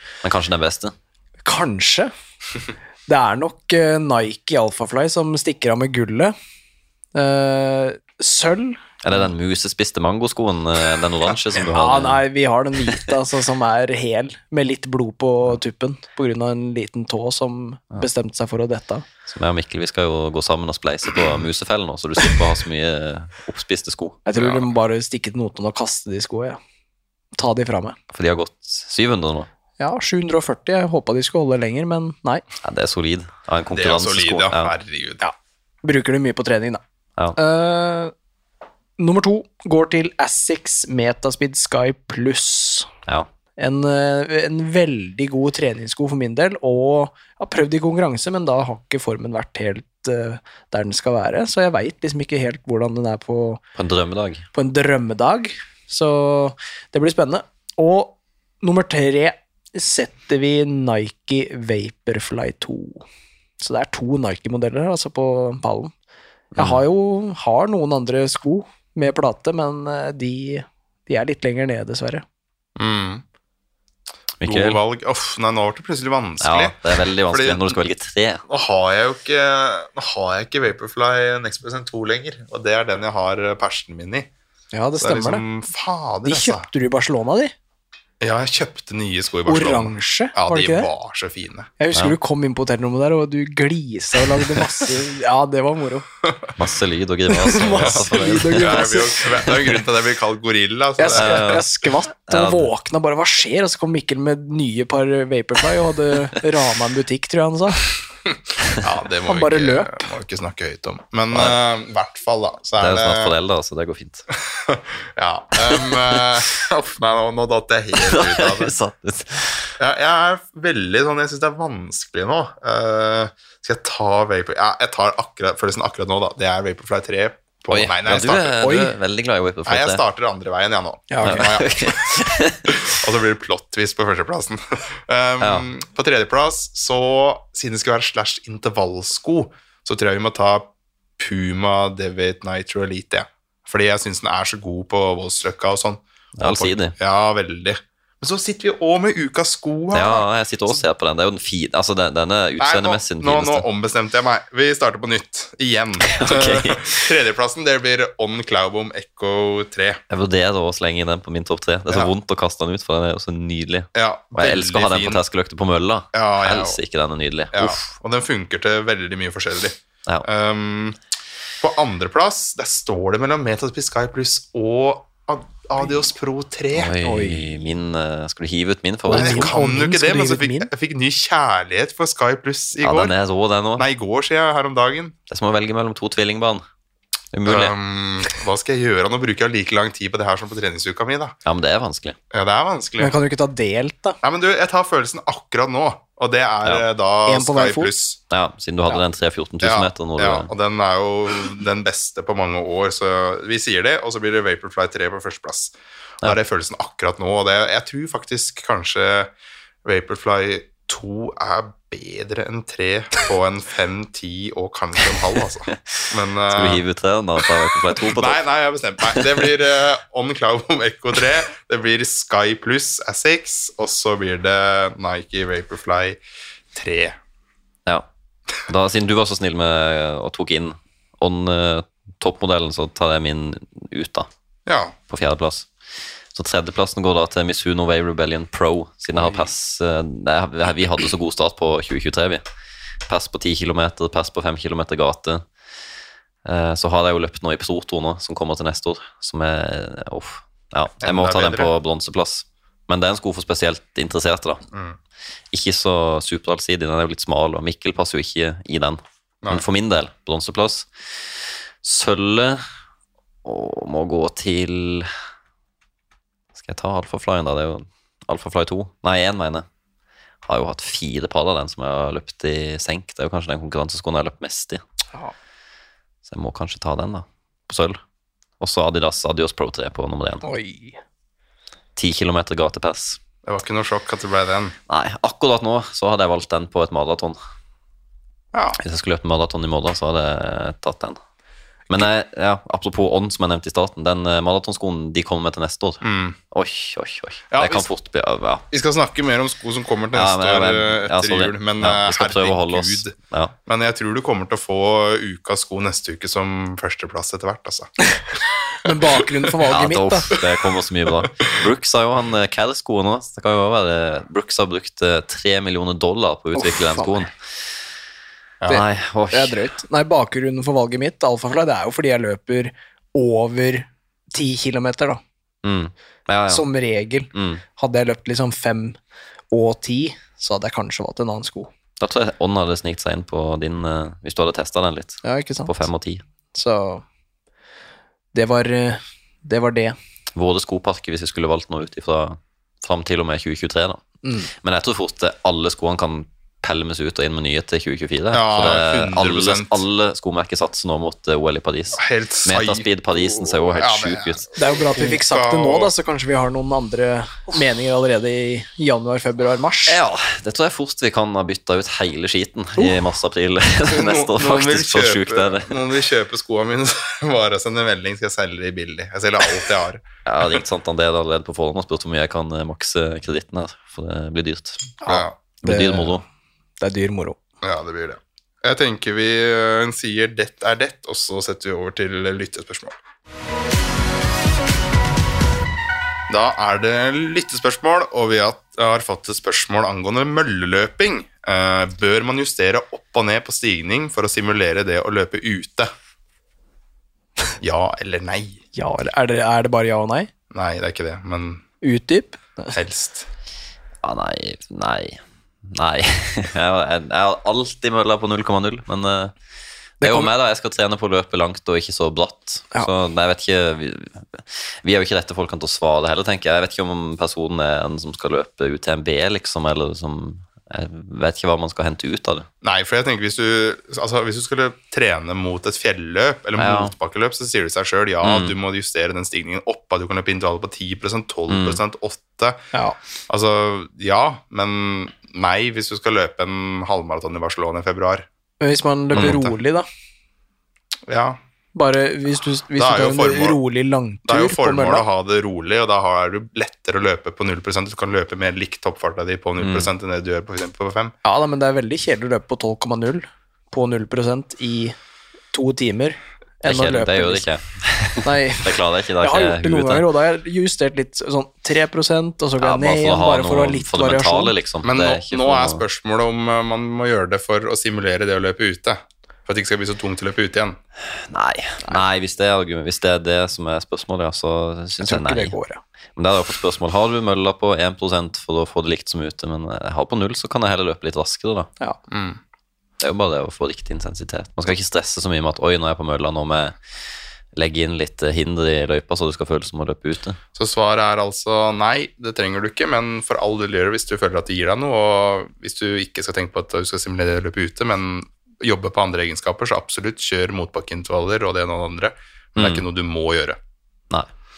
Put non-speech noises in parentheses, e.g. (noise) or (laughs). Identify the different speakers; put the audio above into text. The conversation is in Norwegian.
Speaker 1: Men kanskje den beste.
Speaker 2: Kanskje. Det er nok eh, Nike Alphafly som stikker av med gullet. Eh, sølv
Speaker 1: Er det den musespiste mangoskoen, eh, den oransje som du
Speaker 3: (laughs)
Speaker 2: Ja,
Speaker 1: har?
Speaker 2: nei, vi har den hvite, altså, som er hel, med litt blod på tuppen, på grunn av en liten tå som bestemte seg for å dette av.
Speaker 1: Som jeg og Mikkel, vi skal jo gå sammen og spleise på musefellen nå, så du slipper å ha så mye eh, oppspiste sko.
Speaker 2: Jeg tror du må bare stikke til noten og kaste de skoene, ja. Ta de fra meg.
Speaker 1: For de har gått 700 nå.
Speaker 2: Ja, 740, jeg håpa de skulle holde lenger, men nei.
Speaker 1: Ja, det er solid. Ja, en
Speaker 3: Det er jo
Speaker 1: konkurransesko.
Speaker 3: solid, ja.
Speaker 1: Ja.
Speaker 3: Herregud.
Speaker 2: Bruker det mye på trening, da.
Speaker 1: Ja.
Speaker 2: Eh, nummer to går til Assix Metaspeed Sky Pluss.
Speaker 1: Ja.
Speaker 2: En, eh, en veldig god treningssko for min del, og jeg har prøvd i konkurranse, men da har ikke formen vært helt eh, der den skal være, så jeg veit liksom ikke helt hvordan den er på,
Speaker 1: På en drømmedag.
Speaker 2: på en drømmedag. Så det blir spennende. Og nummer tre setter vi Nike Vaporfly 2. Så det er to Nike-modeller her, altså, på pallen. Jeg har jo har noen andre sko med plate, men eh, de, de er litt lenger nede, dessverre.
Speaker 3: Mm. Gode
Speaker 1: Mikkel?
Speaker 3: valg. Uff, nei, nå ble det plutselig
Speaker 1: Ja,
Speaker 3: vanskelig.
Speaker 1: det er veldig vanskelig
Speaker 3: Fordi-
Speaker 1: når du skal velge tre.
Speaker 3: Nå har jeg jo ikke, nå har jeg ikke Vaporfly Next Percent 2 lenger, og det er den jeg har eh, persen min i.
Speaker 2: Ja, det
Speaker 3: Så
Speaker 2: stemmer,
Speaker 3: det er liksom, Fader,
Speaker 2: det. De
Speaker 3: altså.
Speaker 2: kjøpte du i Barcelona, de.
Speaker 3: Ja, jeg kjøpte nye sko i Barcelona.
Speaker 2: Oransje,
Speaker 3: Ja,
Speaker 2: var det
Speaker 3: de
Speaker 2: ikke det?
Speaker 3: var så fine.
Speaker 2: Jeg husker
Speaker 1: Ja.
Speaker 2: du kom inn på hotellrommet der, og du glisa og lagde masse Ja, det var moro.
Speaker 1: Masse lyd og grimas.
Speaker 3: (laughs)
Speaker 2: Masse lyd og
Speaker 3: Det er
Speaker 2: grimaser.
Speaker 3: jo det er jo grunnen til at jeg blir kalt gorilla. Så
Speaker 2: Jeg,
Speaker 3: det,
Speaker 2: sk- jeg skvatt og
Speaker 1: Ja, det-
Speaker 2: våkna bare, hva skjer? Og så kom Mikkel med nye par Vaporfly og hadde rana en butikk, tror jeg han sa.
Speaker 3: ja, det må
Speaker 2: Han
Speaker 3: vi
Speaker 2: bare
Speaker 3: ikke,
Speaker 2: løp.
Speaker 3: må vi ikke snakke høyt om. Men eh, i hvert fall, da. Så
Speaker 1: Det er
Speaker 3: er
Speaker 1: jo snart
Speaker 3: det
Speaker 1: foreldre, så det går fint.
Speaker 3: (laughs) ja, um, eh, Uff, nei, nå, nå datt jeg helt ut
Speaker 1: (laughs)
Speaker 2: (laughs)
Speaker 3: av det.
Speaker 1: Satt ut.
Speaker 3: Jeg, jeg er veldig sånn Jeg syns det er vanskelig nå. Eh, skal jeg ta Vapor... Ja, jeg tar akkurat, følelsen akkurat nå, da. Det er Vaporfly 3 på
Speaker 1: Oi,
Speaker 3: Nei, nei, jeg
Speaker 1: ja, du,
Speaker 3: starter,
Speaker 1: er, du er veldig glad i Whip of
Speaker 3: nei, jeg
Speaker 1: Fate.
Speaker 3: starter andre veien, jeg nå.
Speaker 2: Ja, ok.
Speaker 1: (laughs)
Speaker 3: Nå, ja. (laughs) Og så blir det plottvis på førsteplassen. (laughs) Um,
Speaker 1: Ja.
Speaker 3: På tredjeplass, så siden det skal være slash intervallsko, så tror jeg vi må ta Puma Devet Nitro Elite. Ja. Fordi jeg syns den er så god på Voldsløkka og sånn.
Speaker 1: Det er Allsidig.
Speaker 3: Ja, veldig. Men så sitter vi òg med ukas sko her.
Speaker 1: Ja, jeg sitter og ser på den. Det er jo den fine, altså den, den er
Speaker 3: Nei, nå,
Speaker 1: utseendemessig den
Speaker 3: nå, nå
Speaker 1: fineste.
Speaker 3: ombestemte jeg meg. Vi starter på nytt. Igjen.
Speaker 1: (laughs) Ok.
Speaker 3: Eh, (laughs) Tredjeplassen det blir On Claubom Echo 3.
Speaker 1: Jeg vurderer å slenge den på min topp tre. Det er så
Speaker 3: Ja.
Speaker 1: vondt å kaste den ut, for den er jo så nydelig.
Speaker 3: Ja,
Speaker 1: Og jeg elsker å ha den på terskeløkta på mølla.
Speaker 3: Ja, jeg
Speaker 1: Helst ikke den er nydelig.
Speaker 3: Ja,
Speaker 1: Uff.
Speaker 3: og den funker til veldig mye forskjellig.
Speaker 1: Ja.
Speaker 3: Um, på andreplass der står det mellom Metaspis Sky Pluss og Ad- Adios Pro 3.
Speaker 1: Oi,
Speaker 2: Oi.
Speaker 1: min, eh, Skal du hive ut min
Speaker 3: Nei, jeg
Speaker 1: favorittsko?
Speaker 2: Oi.
Speaker 3: kan jo ikke det, men så
Speaker 2: Skrivet
Speaker 3: fikk
Speaker 2: min.
Speaker 3: jeg fikk ny kjærlighet for Sky Pluss i
Speaker 1: Ja,
Speaker 3: går.
Speaker 1: den er rå, den òg.
Speaker 3: Nei, i går, sier jeg, her om dagen.
Speaker 1: Det er som å velge mellom to tvillingbarn. Umulig.
Speaker 3: Um, hva skal jeg gjøre? Nå bruker jeg like lang tid på det her som på treningsuka mi, da.
Speaker 1: Ja, men det er vanskelig.
Speaker 3: Ja, det er vanskelig.
Speaker 2: Men kan du ikke ta delt, da?
Speaker 3: Nei, men du, jeg tar følelsen akkurat nå, og det er
Speaker 1: Ja.
Speaker 3: eh, da
Speaker 2: En på hver
Speaker 3: Sky
Speaker 2: fot.
Speaker 3: Pluss.
Speaker 1: Ja, Siden du hadde
Speaker 2: Ja.
Speaker 1: den 3-14 000
Speaker 3: Ja,
Speaker 1: meter når
Speaker 3: ja,
Speaker 1: du
Speaker 3: og den er jo den beste på mange år, så vi sier det, og så blir det Vaporfly 3 på førsteplass. Da
Speaker 1: Ja.
Speaker 3: er det følelsen akkurat nå, og det, jeg tror faktisk kanskje Vaporfly 2 er bedre enn 3 på en 5, 10 og kanskje en halv,
Speaker 1: (laughs)
Speaker 3: altså. Men,
Speaker 1: Skal du
Speaker 3: eh,
Speaker 1: hive ut treeren da? Ta vekk på to på
Speaker 3: (laughs) Nei,
Speaker 1: topp.
Speaker 3: nei, jeg har bestemt meg. Det blir eh, On Cloudbom Echo 3, det blir Sky Pluss A6, og så blir det Nike Vaporfly 3.
Speaker 1: Ja. Da, siden du var så snill med og tok inn on eh, toppmodellen, så tar jeg min ut, da.
Speaker 3: Ja.
Speaker 1: På fjerdeplass. Så tredjeplassen går da til Mizuno Way Rebellion Pro, siden jeg har pass eh, det er- Vi hadde så god start på 2023, vi. Pass på 10 km, pass på 5 km gate. Eh, Så har jeg jo løpt nå i Proto nå, som kommer til neste år, som er Uff. Ja, jeg må
Speaker 3: Enda
Speaker 1: ta den
Speaker 3: bedre.
Speaker 1: på bronseplass. Men det er en sko for spesielt interesserte, da.
Speaker 3: Mm.
Speaker 1: Ikke så superallsidig, den er jo litt smal, og Mikkel passer jo ikke i den.
Speaker 3: Nei.
Speaker 1: Men for min del, bronseplass. Sølvet å, må gå til Skal jeg ta Alphaflyen, da? Det er jo Alphafly 2. Nei, 1, mener jeg. Har jo hatt fire par av den som jeg har løpt i senk. Det er jo kanskje den konkurranseskoen jeg har løpt mest i.
Speaker 2: Ja.
Speaker 1: Så jeg må kanskje ta den, da. På sølv. Og så Adidas Adios Pro 3 på nummer én.
Speaker 2: Oi.
Speaker 1: 10 km gatepass.
Speaker 3: Det var ikke noe sjokk at det ble den.
Speaker 1: Nei, akkurat nå så hadde jeg valgt den på et maraton.
Speaker 3: Ja.
Speaker 1: Hvis jeg skulle løpt maraton i morgen, så hadde jeg tatt den. Men jeg, ja, apropos ånd, som jeg nevnte i starten, den eh, maratonskoen de kommer med til neste år
Speaker 3: Mm.
Speaker 1: Oi, oi, oi.
Speaker 3: Ja,
Speaker 1: det kan
Speaker 3: hvis-
Speaker 1: fort bli ja.
Speaker 3: Vi skal snakke mer om sko som kommer til neste
Speaker 1: men jeg-
Speaker 3: år eh,
Speaker 1: ja,
Speaker 3: etter
Speaker 1: sorry.
Speaker 3: jul, men
Speaker 1: ja,
Speaker 3: eh,
Speaker 1: vi skal prøve å holde oss.
Speaker 3: herregud.
Speaker 1: Ja.
Speaker 3: Men jeg tror du kommer til å få ukas sko neste uke som førsteplass etter hvert,
Speaker 1: (laughs)
Speaker 3: altså.
Speaker 2: Men bakgrunnen for
Speaker 1: Ja,
Speaker 2: valget mitt, da.
Speaker 1: doff, det kommer så mye bra. Brooks har jo han eh, Cal-skoen nå. så Det kan jo også være Brooks har brukt eh, 3 millioner dollar på å utvikle
Speaker 2: Å,
Speaker 1: den skoen.
Speaker 3: Det-
Speaker 1: Nei, oi.
Speaker 2: Det er drøyt. Nei, bakgrunnen for valget mitt, alfafly, det er jo fordi jeg løper over 10 km, da.
Speaker 1: Mm. Ja, ja.
Speaker 2: Som regel.
Speaker 1: Mm.
Speaker 2: Hadde jeg løpt liksom 5 og 10, så hadde jeg kanskje valgt en annen sko.
Speaker 1: Da tror jeg ånden hadde snikt seg inn på din eh, Hvis du hadde testa den litt,
Speaker 2: Ja, ikke sant?
Speaker 1: på fem og ti.
Speaker 2: Så det var eh, det. Var det.
Speaker 1: Våre skoparker, hvis vi skulle valgt noe ut ifra fram til og med 2023, da.
Speaker 2: Mm.
Speaker 1: Men jeg tror fort eh, alle skoene kan pelmes ut og inn med nye til 2024.
Speaker 3: Ja,
Speaker 1: for det, alle,
Speaker 3: 100%.
Speaker 1: alle skomerker satser nå mot eh, OL i Paris.
Speaker 3: Helt psycho.
Speaker 1: Metaspeed Parisen ser jo helt
Speaker 3: Ja, men-
Speaker 1: sjuk ut.
Speaker 2: det er jo bra at vi fikk sagt det nå, da, så kanskje vi har noen andre meninger allerede i januar, februar, mars.
Speaker 1: Ja, det tror jeg fort vi kan ha bytta ut hele skiten i
Speaker 3: (laughs)
Speaker 1: mars-april (laughs) neste år,
Speaker 3: Uh. Noen- noen vil
Speaker 1: faktisk. Så sjukt er det.
Speaker 3: kjøpe- Noen vil kjøpe skoene mine, så bare send en melding, skal jeg selge de billig. Jeg selger alt jeg har.
Speaker 1: Jeg har ringt Santander allerede på forhånd og spurt hvor mye jeg kan eh, makse kreditten her, for det blir dyrt.
Speaker 3: Ja,
Speaker 1: Det blir
Speaker 2: Det-
Speaker 1: dyr moro.
Speaker 2: Det er dyr moro.
Speaker 3: ja det blir det. Jeg tenker vi ø, sier 'det er det', og så setter vi over til lyttespørsmål. Da er det lyttespørsmål, og vi har har fått et spørsmål angående mølleløping. Eh, Bør man justere opp og ned på stigning for å simulere det å løpe ute? Ja eller nei?
Speaker 2: Ja, eller er det, er det bare ja og nei?
Speaker 3: Nei, det er ikke det, men
Speaker 2: Utdyp.
Speaker 3: helst.
Speaker 1: Ja, nei, nei, nei. (laughs) Jeg, jeg, jeg har alltid mølla på 0,0, men eh, det er jo meg, da. Jeg skal trene på å løpe langt og ikke så bratt.
Speaker 2: Ja.
Speaker 1: Så jeg vet ikke vi, vi er jo ikke rette folkene til å svare heller, tenker jeg. Jeg vet ikke om personen er en som skal løpe UTMB, liksom, eller som Jeg vet ikke hva man skal hente ut av det.
Speaker 3: Nei, for jeg tenker hvis du, altså, hvis du skulle trene mot et fjelløp eller
Speaker 1: Ja.
Speaker 3: motbakkeløp, så sier det seg sjøl ja,
Speaker 2: Mm.
Speaker 3: du må justere den stigningen opp. At du kan løpe intervaller på 10 12 8
Speaker 2: Mm. Ja.
Speaker 3: Altså ja, men nei hvis du skal løpe en halvmaraton i Barcelona i februar.
Speaker 2: Men hvis man løper
Speaker 3: Mm.
Speaker 2: rolig, da.
Speaker 3: Ja,
Speaker 2: Bare hvis du, hvis du
Speaker 3: Da er
Speaker 2: tar
Speaker 3: jo
Speaker 2: en
Speaker 3: formålet-
Speaker 2: rolig
Speaker 3: Det er
Speaker 2: langtur
Speaker 3: jo
Speaker 2: på
Speaker 3: formålet å
Speaker 2: mølla
Speaker 3: ha det rolig, og da har du lettere å løpe på 0 Du kan løpe mer likt toppfarta di på 0
Speaker 2: Mm.
Speaker 3: enn det du gjør på, for eksempel på 5.
Speaker 2: Ja da, men det er veldig kjedelig å løpe på 12,0 på 0 i to timer.
Speaker 1: Det, er
Speaker 2: enn å
Speaker 1: kjedelig,
Speaker 2: løpe
Speaker 1: det gjør det
Speaker 2: liksom- (laughs)
Speaker 1: ikke.
Speaker 2: Nei.
Speaker 1: Det klarer jeg ikke. Det
Speaker 2: Jeg har
Speaker 1: er
Speaker 2: gjort det
Speaker 1: ikke
Speaker 2: noen
Speaker 1: huet
Speaker 2: ganger,
Speaker 1: til.
Speaker 2: og da har jeg justert litt sånn 3 og så går
Speaker 1: Ja,
Speaker 2: jeg ned
Speaker 1: bare for å
Speaker 2: igjen,
Speaker 1: ha
Speaker 2: bare for å ha
Speaker 1: noe-
Speaker 2: litt
Speaker 1: for det
Speaker 2: variasjon.
Speaker 1: mentale, liksom.
Speaker 3: Men
Speaker 1: Det
Speaker 3: nå,
Speaker 1: er ikke
Speaker 3: nå
Speaker 1: for
Speaker 3: er
Speaker 1: noe-
Speaker 3: spørsmålet om eh, man må gjøre det for å simulere det å løpe ute. For at det ikke skal bli så tungt å løpe ute igjen.
Speaker 1: Nei, nei hvis, det er argument, hvis det er det som er spørsmålet, ja, så syns
Speaker 2: Jeg tror
Speaker 1: jeg
Speaker 2: ikke
Speaker 1: nei.
Speaker 2: det går, ja.
Speaker 1: Men der har jeg fått spørsmål Har du mølla på 1 for å få det likt som ute, men jeg har på null, så kan jeg heller løpe litt raskere, da.
Speaker 2: ja.
Speaker 1: Det er jo bare det å få riktig intensitet. Man skal ikke stresse så mye med at oi, nå er jeg på mølla, nå må jeg legge inn litt eh, hinder i løypa, så det skal føles som å løpe ute.
Speaker 3: Så svaret er altså nei, det trenger du ikke, men for all del gjør det hvis du føler at det gir deg noe, og hvis du ikke skal tenke på at du skal simulere det å løpe ute, men jobbe på andre egenskaper, så absolutt kjør motbakkeintervaller og det ene og det andre.
Speaker 1: Mm.
Speaker 3: Men det er ikke noe du må gjøre.
Speaker 1: Nei.